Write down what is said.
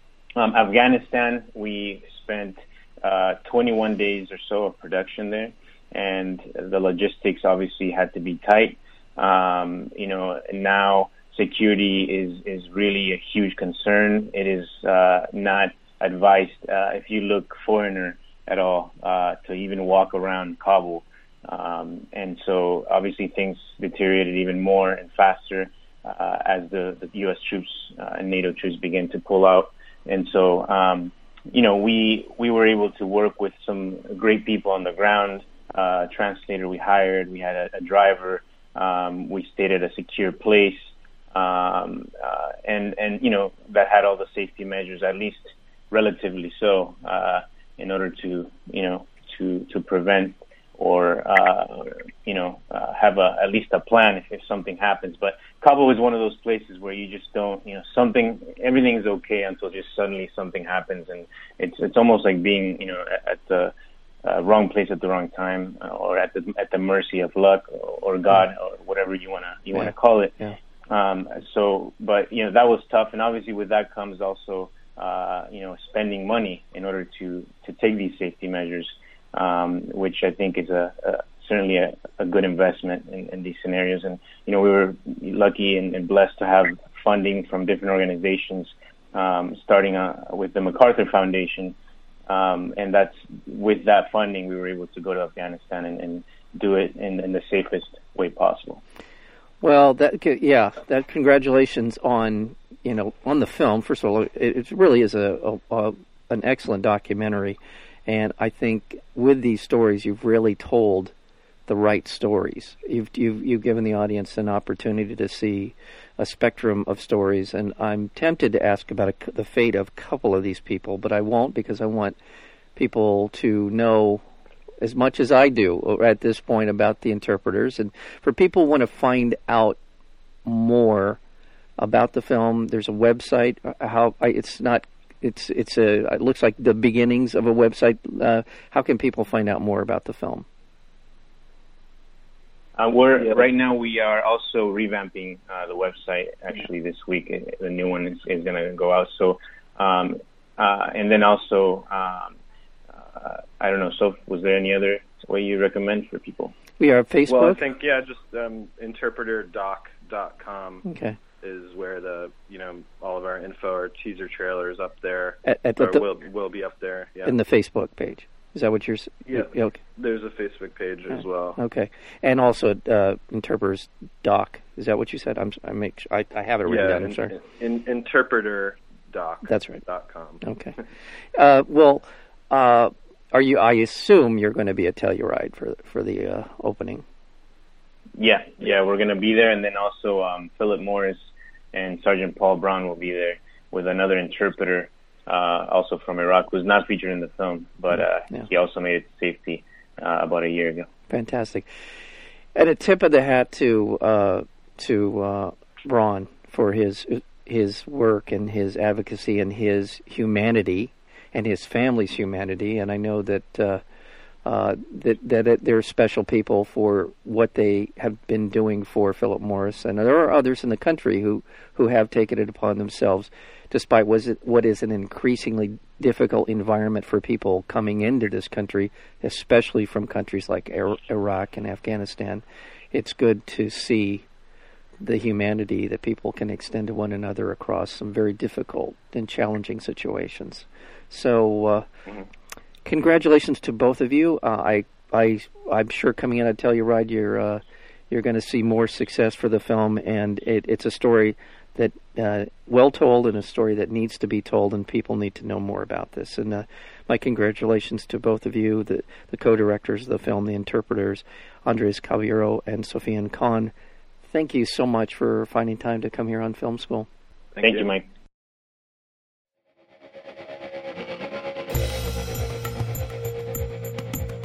Um, Afghanistan, we spent uh, 21 days or so of production there, and the logistics obviously had to be tight. Um, you know, now security is is really a huge concern. It is uh, not advised uh, if you look foreigner at all uh, to even walk around Kabul. Um, and so obviously things deteriorated even more and faster uh, as the, the U.S. troops uh, and NATO troops began to pull out. And so, um, you know, we we were able to work with some great people on the ground. Uh, translator we hired. We had a, a driver. Um, we stayed at a secure place, um, uh, and and you know that had all the safety measures, at least relatively so, uh, in order to you know to to prevent or uh, you know uh, have a at least a plan if, if something happens. But Kabul is one of those places where you just don't you know something everything is okay until just suddenly something happens, and it's it's almost like being you know at the uh, wrong place at the wrong time, uh, or at the at the mercy of luck or, or God or whatever you wanna you Yeah. wanna call it. Yeah. Um, so, but you know that was tough, and obviously with that comes also uh, you know spending money in order to to take these safety measures, um, which I think is a, a certainly a, a good investment in, in these scenarios. And you know we were lucky and, and blessed to have funding from different organizations, um, starting uh, with the MacArthur Foundation. Um, and that's with that funding, we were able to go to Afghanistan and, and do it in, in the safest way possible. Well, that yeah, that congratulations on you know on the film. First of all, it, it really is a, a, a an excellent documentary, and I think with these stories, you've really told the right stories. You've you've you've given the audience an opportunity to see a spectrum of stories, and I'm tempted to ask about a the fate of a couple of these people, but I won't because I want people to know as much as I do at this point about the interpreters. And for people who want to find out more about the film, there's a website. uh, How it's not. It's it's a. It looks like the beginnings of a website. Uh, how can people find out more about the film? Uh, we're Yeah. right now. We are also revamping uh, the website. Actually, this week Uh, the new one is, is going to go out. So, um, uh, and then also, um, uh, I don't know. So, was there any other way you recommend for people? We are Facebook. Well, I think yeah, just um, interpreterdoc.com. okay. is where the you know all of our info or teaser trailers up there. At, at or the, will will be up there. Yeah. in the Facebook page. Is that what you're? s- Yeah. Okay. There's a Facebook page as well. Okay. And also, uh, interpreters doc. Is that what you said? I'm. I make. I, I have it written yeah, down. I'm in, sorry. in, interpreter doc. That's right. Dot com. Okay. Uh, well, uh, are you? I assume you're going to be at Telluride for for the uh, opening. Yeah, yeah, we're gonna be there, and then also um, Philip Morris and Sergeant Paul Braun will be there with another interpreter, uh, also from Iraq, who's not featured in the film, but uh, Yeah. he also made it to safety uh, about a year ago. Fantastic. And a tip of the hat to uh, to uh, Braun for his his work and his advocacy and his humanity and his family's humanity. And I know that uh, that that they're special people for what they have been doing for Philip Morris, and there are others in the country who who have taken it upon themselves, despite was it what is an increasingly difficult environment for people coming into this country, especially from countries like Iraq and Afghanistan. It's good to see the humanity that people can extend to one another across some very difficult and challenging situations. So, uh, congratulations to both of you. Uh, I, I, I'm sure coming in, I tell you, Rod, you're uh, you're going to see more success for the film, and it, it's a story that uh, well told and a story that needs to be told, and people need to know more about this. And uh, my congratulations to both of you, the the co-directors of the film, the interpreters, Andres Caballero and Sofian Khan. Thank you so much for finding time to come here on Film School. Thank, you, Mike.